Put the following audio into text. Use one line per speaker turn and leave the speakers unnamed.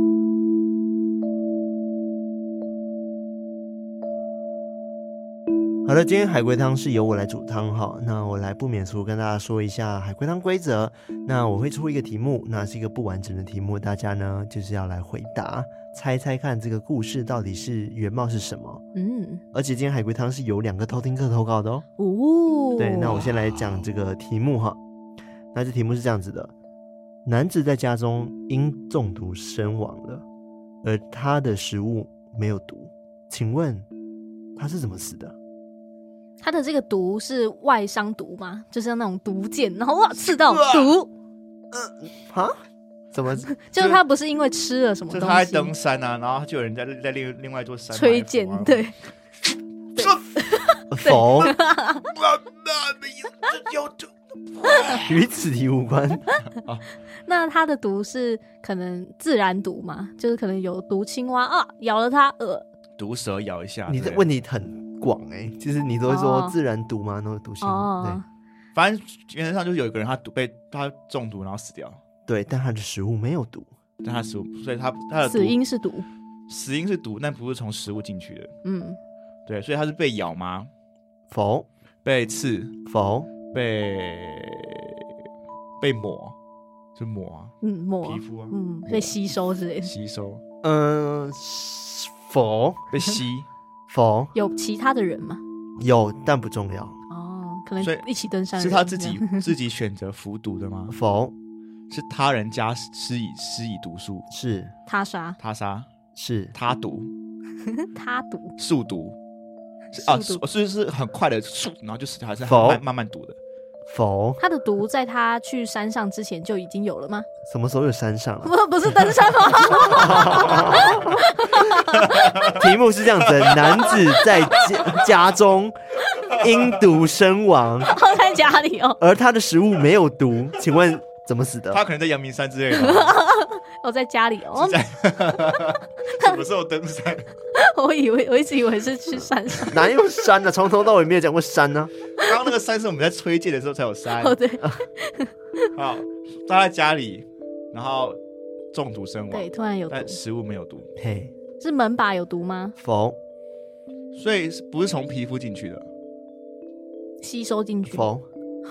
好的，今天海龟汤是由我来煮汤哈。那我来不免俗跟大家说一下海龟汤规则。那我会出一个题目，那是一个不完整的题目，大家呢就是要来回答，猜猜看这个故事到底是原貌是什么。
嗯，
而且今天海龟汤是有两个偷听客投稿的哦。
哦，
对，那我先来讲这个题目哈。那这题目是这样子的：男子在家中因中毒身亡了，而他的食物没有毒，请问他是怎么死的？
它的这个毒是外伤毒吗？就是像那种毒箭，然后哇刺 到毒，
哈？怎么？
就是它不是因为吃了什么
就是
东
他在
西
登山啊，然后就有人在在另另外一座山啊
吹箭，对，
否，
那那有有
与此题无关。
那它的毒是可能自然毒嘛，就是可能有毒青蛙啊咬了它，呃，
毒蛇咬一下。
你的
啊对
问题很广哎、其实你都会
哦
说自然毒吗？那个毒性，
嗯
哦，
反正原则上就是有一个人他毒被他中毒然后死掉，
对对，但他的食物没有毒。
但他食物，所以他他的毒
死因是毒，
死因是毒，但不是从食物进去的，
嗯，
对，所以他是被咬吗？
否，
被刺，
否，
被被抹，就抹啊，
嗯，抹
皮，肤啊，
嗯，被吸收之类的。
吸收，
嗯、否，
被 吸，
否，
有其他的人吗？
有，但不重要。
哦，可能
所以
一起登山的
是
人
他自己
这样
自己选择服毒的吗？
否，
是他人加施以施以毒术，
是，
他杀
他杀
是，
他毒
他毒
速毒。是啊，
速
是
毒
是是很快的速，然后就死掉，还是
否
慢慢慢读的？
否？
他的毒在他去山上之前就已经有了吗？
什么时候有山上啊、
不，不是登山吗？
题目是这样子：男子在家家中因毒身亡，
哦，在家里哦，
而他的食物没有毒，请问怎么死的？
他可能在阳明山 之类的，
哦，在家里哦，
什么时候登山？
我以为我一直以为是去山 上，
哪有山呢、从头到尾没有讲过啊山呢、
刚刚那个山是我们在崔健的时候才有山，
哦对
好，他在家里，然后中毒身亡
对，，突然有毒，
但食物没有毒，
嘿，
是门把有毒吗？
否
所以是不是从皮肤进去的，
吸收进去？
否